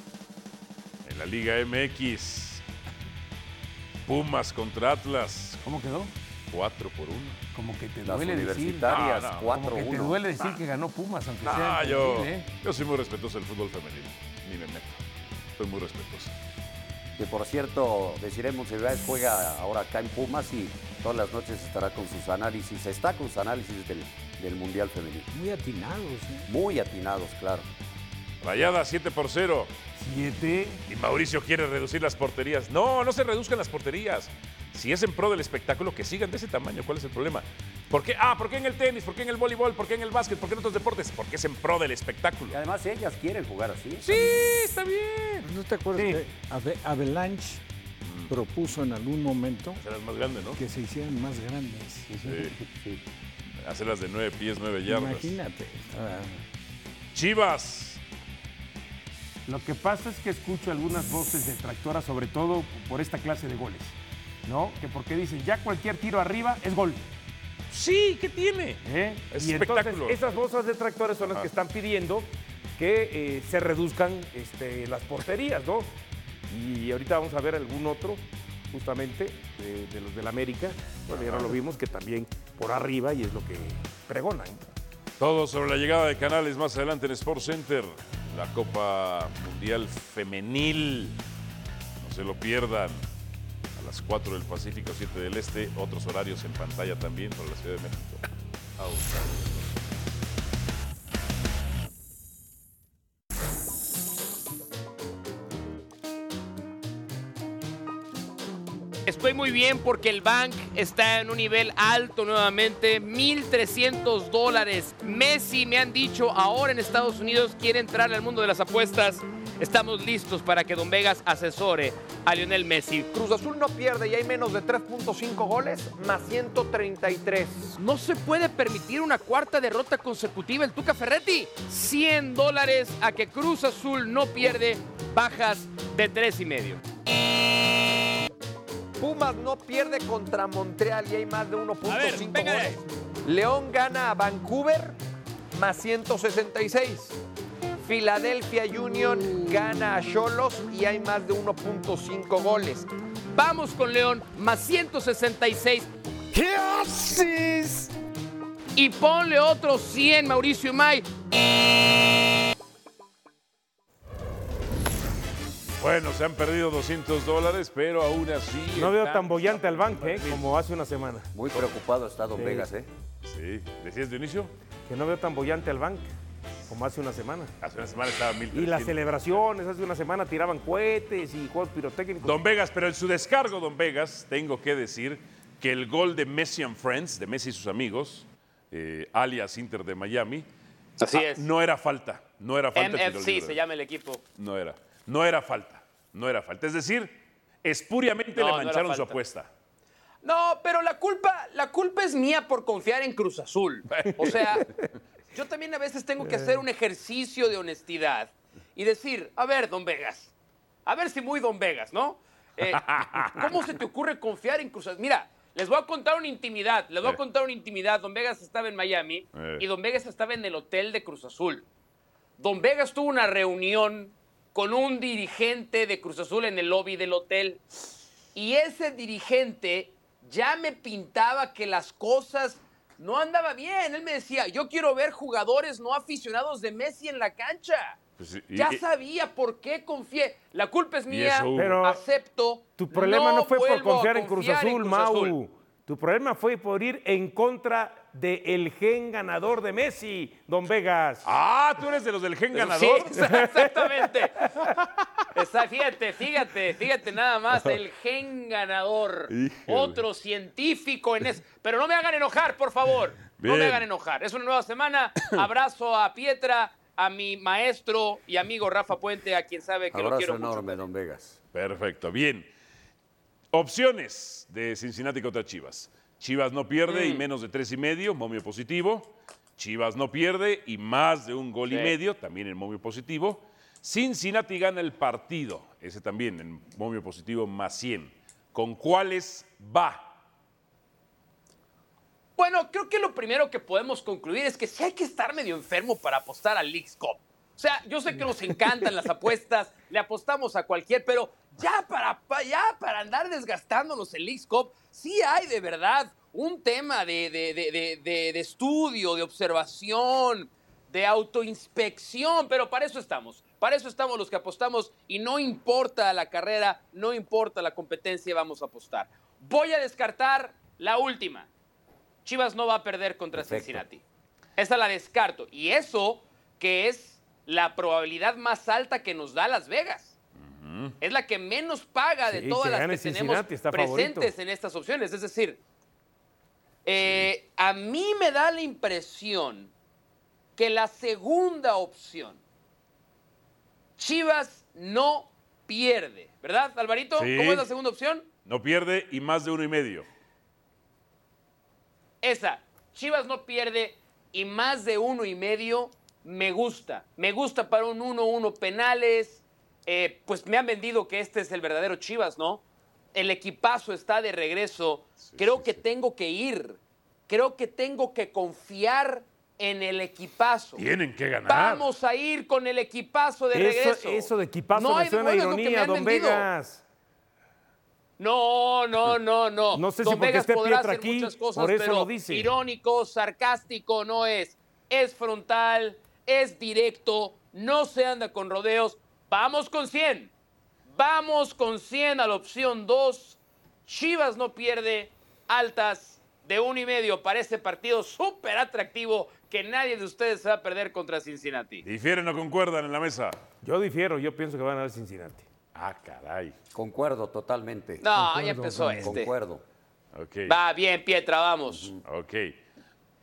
En la Liga MX, Pumas contra Atlas, ¿Cómo quedó? 4 por 1. Como que te Las duele decir, universitarias, no, no, como como que te 4-1. duele decir que ganó Pumas, aunque sea Ah, en yo, Brasil, ¿eh? yo soy muy respetuoso del fútbol femenino. Ni me meto. Soy muy respetuoso. Que por cierto, deciremos que juega ahora acá en Pumas y todas las noches estará con sus análisis, está con sus análisis del, del Mundial Femenino. Muy atinados, ¿eh? Muy atinados, claro. Rayada 7 por 0. Siete. Y Mauricio quiere reducir las porterías. No, no se reduzcan las porterías. Si es en pro del espectáculo, que sigan de ese tamaño. ¿Cuál es el problema? ¿Por qué? Ah, ¿por qué en el tenis? ¿Por qué en el voleibol? ¿Por qué en el básquet? ¿Por qué en otros deportes? Porque es en pro del espectáculo. Y además ellas quieren jugar así. Sí, está bien. Pues ¿No te acuerdas Sí. que Eh, Ave- Avalanche Mm. propuso en algún momento Hacerlas más grandes, ¿no? que se hicieran más grandes? Sí. Hacerlas de 9 pies, 9 yardas. Imagínate. Ah, Chivas. Lo que pasa es que escucho algunas voces detractoras, sobre todo por esta clase de goles, ¿no? Que porque dicen, ya cualquier tiro arriba es gol. Sí, ¿qué tiene? ¿eh? Es y entonces espectáculo. Ah. esas voces detractoras son las que están pidiendo que eh, se reduzcan este, las porterías, ¿no? Y ahorita vamos a ver algún otro, justamente, de, de los del América. Bueno, ya no lo vimos, que también por arriba y es lo que pregonan. Todo sobre la llegada de canales más adelante en Sports Center, la Copa Mundial Femenil. No se lo pierdan. A las 4 del Pacífico, 7 del Este, otros horarios en pantalla también para la Ciudad de México. A buscar. Estoy muy bien porque el bank está en un nivel alto nuevamente, 1.300 dólares. Messi, me han dicho, ahora en Estados Unidos quiere entrar al mundo de las apuestas. Estamos listos para que Don Vegas asesore a Lionel Messi. Cruz Azul no pierde y hay menos de 3.5 goles más 133. No se puede permitir una cuarta derrota consecutiva el Tuca Ferretti. 100 dólares a que Cruz Azul no pierde bajas de tres y medio. Pumas no pierde contra Montreal y hay más de A ver, 1.5 venga de goles. León gana a Vancouver más 166. Philadelphia Union gana a Cholos y hay más de 1.5 goles. Vamos con León, más 166. ¿Qué haces? Y ponle otros 100, Mauricio May. Bueno, se han perdido 200 dólares, pero aún así. No veo están- tan bollante al banco, ¿eh? Como hace una semana. Muy preocupado está Don Sí. Vegas, ¿eh? Sí, decías de inicio. Que no veo tan bollante al banco, como hace una semana. Hace una semana estaba mil. Y las celebraciones, hace una semana tiraban cohetes y juegos pirotécnicos. Don Vegas, pero en su descargo, Don Vegas, tengo que decir que el gol de Messi and Friends, de Messi y sus amigos, eh, alias Inter de Miami, Así ah, no era falta. No era falta. el tiro MFC libre. se llama el equipo. No era. No era falta. No era falta. Es decir, espuriamente le No, no era mancharon su falta. apuesta. No, pero la culpa, la culpa es mía por confiar en Cruz Azul. O sea, yo también a veces tengo que hacer un ejercicio de honestidad y decir, a ver, don Vegas, a ver si muy don Vegas, ¿no? Eh, ¿Cómo se te ocurre confiar en Cruz Azul? Mira, les voy a contar una intimidad, les voy a Eh. contar una intimidad. Don Vegas estaba en Miami Eh. y don Vegas estaba en el hotel de Cruz Azul. Don Vegas tuvo una reunión con un dirigente de Cruz Azul en el lobby del hotel y ese dirigente ya me pintaba que las cosas no andaba bien. Él me decía, yo quiero ver jugadores no aficionados de Messi en la cancha. Pues, y- Ya y- sabía por qué confié. La culpa es Y mía, eso hubo. Pero acepto. Tu problema no, fue por vuelvo a confiar en Cruz Azul, Mau. Azul. Tu problema fue por ir en contra del gen ganador de Messi, Don Vegas. Ah, tú eres de los del gen ganador. Sí, exactamente. Está- fíjate, fíjate, fíjate nada más, el gen ganador. Híjole. Otro científico en eso. Pero no me hagan enojar, por favor. No me Bien. hagan enojar. Es una nueva semana. Abrazo a Pietra, a mi maestro y amigo Rafa Puente, a quien sabe que lo Abrazo quiero mucho. enorme, don Vegas. Perfecto, bien. Opciones de Cincinnati contra Chivas. Chivas no pierde Mm. y menos de tres y medio, momio positivo. Chivas no pierde y más de un gol y Sí. medio, también en momio positivo. Cincinnati gana el partido, ese también en momio positivo más 100. ¿Con cuáles va? Bueno, creo que lo primero que podemos concluir es que sí hay que estar medio enfermo para apostar al League's Cup. O sea, yo sé que nos encantan las apuestas, le apostamos a cualquier, pero ya para, pa- ya para andar desgastándonos el League's Cup, sí hay de verdad un tema de, de- de- de- de- de estudio, de observación, de autoinspección, pero para eso estamos. Para eso estamos los que apostamos y no importa la carrera, no importa la competencia, vamos a apostar. Voy a descartar la última. Chivas no va a perder contra Cincinnati. Esa la descarto. Y eso que es la probabilidad más alta que nos da Las Vegas. Es la que menos paga de Sí, todas que las gane que tenemos Cincinnati, está presentes favorito. en estas opciones. Es decir, eh, a mí me da la impresión que la segunda opción, Chivas no pierde. ¿Verdad, Alvarito? Sí. ¿Cómo es la segunda opción? No pierde y más de uno y medio. Esa, Chivas no pierde y más de uno y medio me gusta. Me gusta para un 1-1 penales. Eh, pues me han vendido que este es el verdadero Chivas, ¿no? El equipazo está de regreso. Creo que tengo que ir. Creo que tengo que confiar en el equipazo. Tienen que ganar. Vamos a ir con el equipazo Eso, de regreso. eso de equipazo No me hay suena a demonios lo que me ironía, han Don vendido. Vegas. No, no, no, no. No sé si Don porque Vegas esté podrá Pietra hacer aquí, muchas cosas, por eso pero lo dice. irónico, sarcástico no es. Es frontal, es directo, no se anda con rodeos. Vamos con 100. Vamos con 100 a la opción 2. Chivas no pierde altas de un y medio para este partido súper atractivo que nadie de ustedes se va a perder contra Cincinnati. Difieren o concuerdan en la mesa. Yo difiero, yo pienso que van a dar Cincinnati. Ah, caray. Concuerdo totalmente. No, ya empezó este. Concuerdo. Ok. Va bien, Pietra, vamos. Ok.